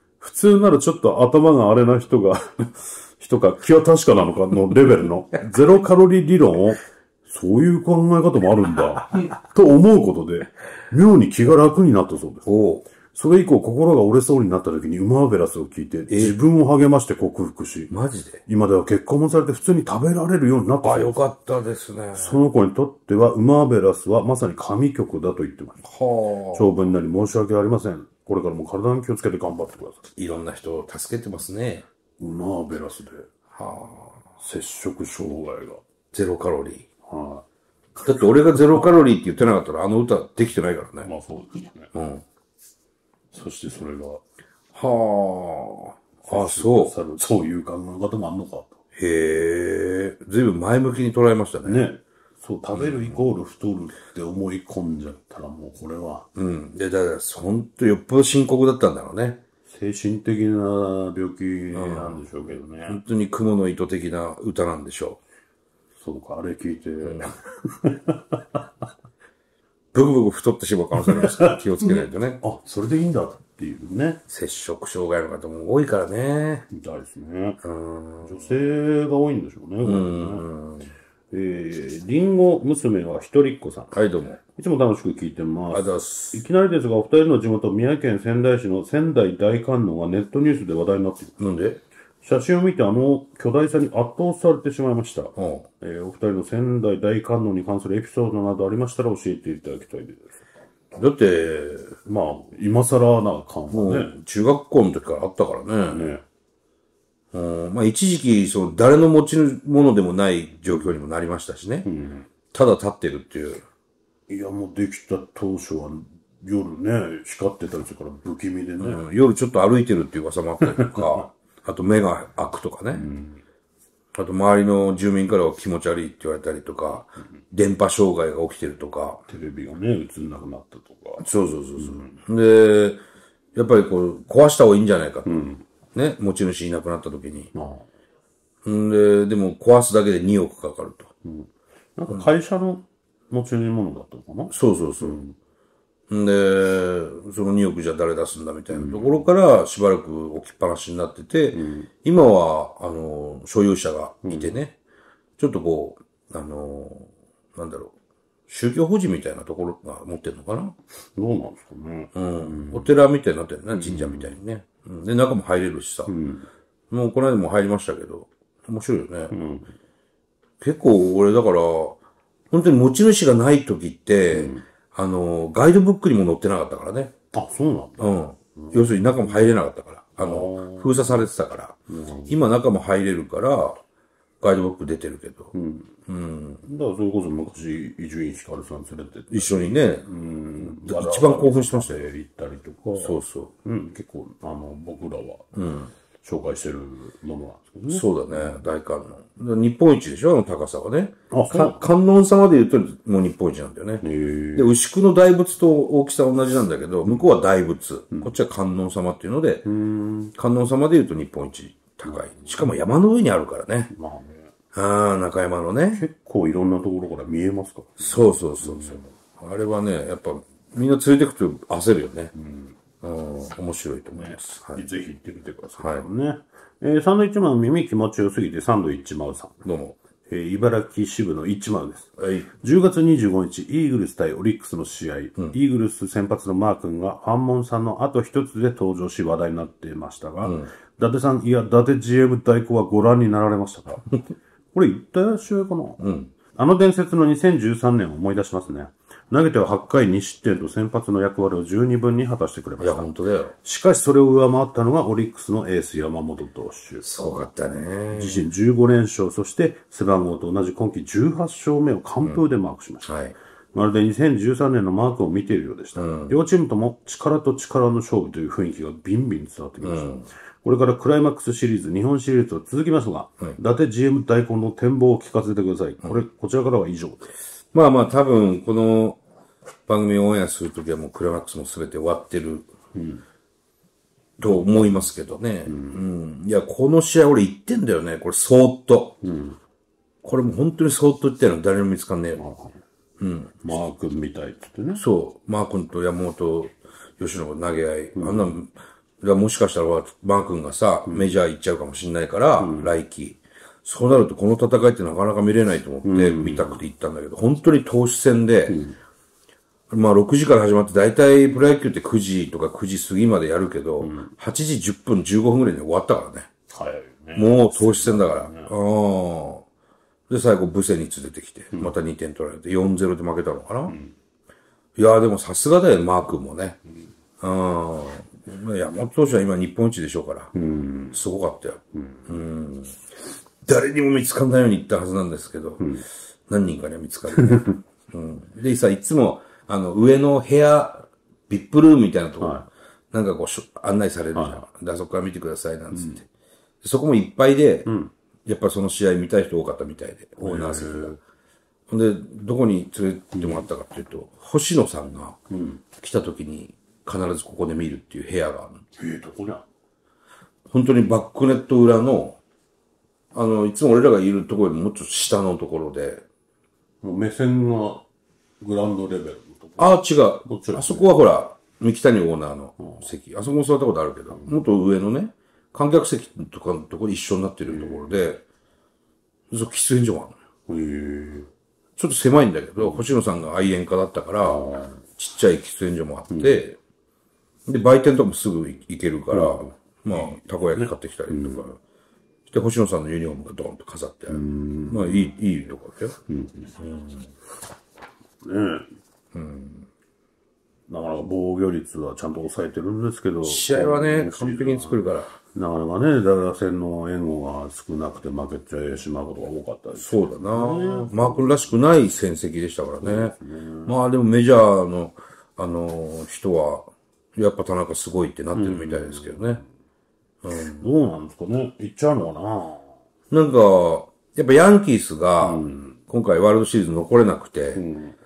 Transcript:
普通ならちょっと頭があれな人が、人か気は確かなのかのレベルの ゼロカロリー理論を、そういう考え方もあるんだ、と思うことで、妙に気が楽になったそうです。それ以降心が折れそうになった時にウマーベラスを聞いて、自分を励まして克服し、マジで？今では結婚もされて普通に食べられるようになったあ。よかったですね。その子にとっては、ウマーベラスはまさに神曲だと言ってました。はあ。長文になり申し訳ありません。これからも体に気をつけて頑張ってくださいろんな人を助けてますね。い。ウマーベラスで、はあ。摂食障害ゼロカロリー。が。はだって俺がゼロカロリーって言ってなかったらあの歌できてないからい。ね。まあそうですね。うん。そしてそれが、はあ。あ、そう。そういう考え方もあんのかと。へえ。ずいぶん前向きに捉えましたね。ね。そう、食べるイコール太るって思い込んじゃったらもうこれは、うん。で、だから、ほんとよっぽど深刻だったんだろうね。精神的な病気なんでしょうけどね。本当に雲の糸的な歌なんでしょそうか、あれ聞いて、う。ブクブク太ってしまう可能性ありますから 気をつけないとね。あ、それでいいんだっていうね。摂食障害の方も多いからね。みたいですね。女性が多いんでしょうね、これね。えー、リンゴ娘は一人っ子さん。はい、どうも。いつも楽しく聞いてまありがとうございす。ます。いきなりですが、お二人の地元、宮城県仙台市の仙台大観音がネットニュースで話題になっている。なんで？写真を見てあの巨大さに圧倒されてしまいました。うん。えーお二人の仙台大観音に関するエピソードなどありましたら教えていただきたいです。だって、まあ、今更な感もはね。う中学校の時からあったからね。ね。うん、まあ一時期、その誰の持ち物でもない状況にもなりましたしね。ただ立ってるっていう。いや、もうできた当初は夜ね、光ってたりするから不気味でね。うん夜ちょっと歩いてるっていう噂もあったりとか、あと目が開くとかね。あと周りの住民からは気持ち悪いって言われたりとか、電波障害が起きてるとか。テレビがね、映んなくなったとか。そうそうそうそう。で、やっぱりこう、壊した方がいいんじゃないかと。ね、持ち主いなくなった時に。まんで、でも壊すだけで2億かかると。あ、なんか会社の持ち物だったのかな、そうそうそう。んで、その2億じゃ誰出すんだみたいなところからしばらく置きっぱなしになってて、今は、あの、所有者がいてね、ちょっとこう、あの、なんだろう、宗教法人みたいなところが持ってるのかな？どうなんですかね。うん。お寺みたいになってるね、神社みたいにね。うんで、中も入れるしさ。もうこの間も入りましたけど、面白いよね。結構俺だから、本当に持ち主がない時って、あの、ガイドブックにも載ってなかったからね。あ、そうなんだ。うん。要するに中も入れなかったから。あの、封鎖されてたから。今中も入れるから、ガイドブック出てるけど、だからそれこそ昔、伊集院光さん連れて一緒にね、一番興奮しましたよ。行ったりとか、そうそう。うん、結構、あの、僕らは、紹介してるものなんですけどね。そうだね、大観音。日本一でしょ？あの高さはね。あ観音様で言うともう日本一なんだよね。で、牛久の大仏と大きさ同じなんだけど、向こうは大仏。こっちは観音様っていうので、観音様で言うと日本一高い。しかも山の上にあるからね。まあね。ああ、中山のね。結構いろんなところから見えますかそうそうそうそう。あれはね、やっぱ、みんな連れてくと焦るよね。うん。面白いと思います。はい。ぜひ行ってみてください。ね。えーサンドイッチマンの耳気持ちよすぎてサンドイッチマンさん。どうも。えー茨城支部の一丸です。はい。10月25日、イーグルス対オリックスの試合、イーグルス先発のマー君がファンモンさんのあと一つで登場し話題になっていましたが、伊達さん、いや、伊達 GM 代行はご覧になられましたか？これ言った試合かな、あの伝説の2013年を思い出しますね。投げては8回2失点と先発の役割を十二分に果たしてくれまいや、した。本当だよ。しかしそれを上回ったのがオリックスのエース山本投手。すごかったね。自身15連勝、そして背番号と同じ今季18勝目を完封でマークしました。はい。まるで2013年のマークを見ているようでした。両チームとも力と力の勝負という雰囲気がビンビン伝わってきました。これからクライマックスシリーズ、日本シリーズと続きますが、伊達 GM 代行の展望を聞かせてください。これ、こちらからは以上です。まあまあ多分、この番組をオンエアするときはもうクライマックスも全て終わってる、と思いますけどね。うん。いや、この試合俺言ってんだよね。これそーっと。これもう本当にそーっと言ってるの誰も見つかんねえよ。マー君みたいって言ってね。そう。マー君と山本由伸の投げ合い。あんなん、いやもしかしたらマー君がさ、メジャー行っちゃうかもしれないから、来季。そうなるとこの戦いってなかなか見れないと思って見たくて行ったんだけど、本当に投手戦で、まあ6時から始まって大体プロ野球って9時とか9時過ぎまでやるけど、8時10分15分ぐらいに終わったからね。早いよね。もう投手戦だから。うん。で、最後、ブセニッツ出てきて、また2点取られて、4-0で負けたのかな。いやーでもさすがだよ、マー君もね。うん。山本投手は今日本一でしょうから。すごかったよ。うん。誰にも見つかんないように言ったはずなんですけど、何人かには見つかる、ね うん。で、さ、いつも、あの、上の部屋、ビップルームみたいなところ、なんかこう案内されるじゃん。で、あそこから見てください、なんつって。でそこもいっぱいで、やっぱその試合見たい人多かったみたいで、オーナー席が。ほんで、どこに連れてってもらったかっていうと、星野さんが来た時に必ずここで見るっていう部屋があるの。ええどこにゃ本当にバックネット裏の、あの、いつも俺らがいるところよりもうちょっと下のところで、もう目線がグラウンドレベル。ああ、違っちう。あそこはほら、三木谷オーナーの席。あそこも座ったことあるけど、もっと上のね、観客席とかのところ一緒になってるところで、そう、喫煙所があるのよ。ちょっと狭いんだけど、星野さんが愛煙家だったから、ちっちゃい喫煙所もあって、で、売店とかもすぐ行けるから、まあ、たこ焼き買ってきたりとか、で、星野さんのユニフォームがドーンと飾ってある。まあ、いい、いいとこだよ。ねえ。なかなか防御率はちゃんと抑えてるんですけど。試合はね、完璧に作るから。なかなかね、打線の援護が少なくて負けてしまうことが多かったです。そうだな、マー君らしくない戦績でしたからね。まあでもメジャーの、あの、人は、やっぱ田中すごいってなってるみたいですけどね。どうなんですかねいっちゃうのかななんか、やっぱヤンキースが、今回ワールドシリーズ残れなくて、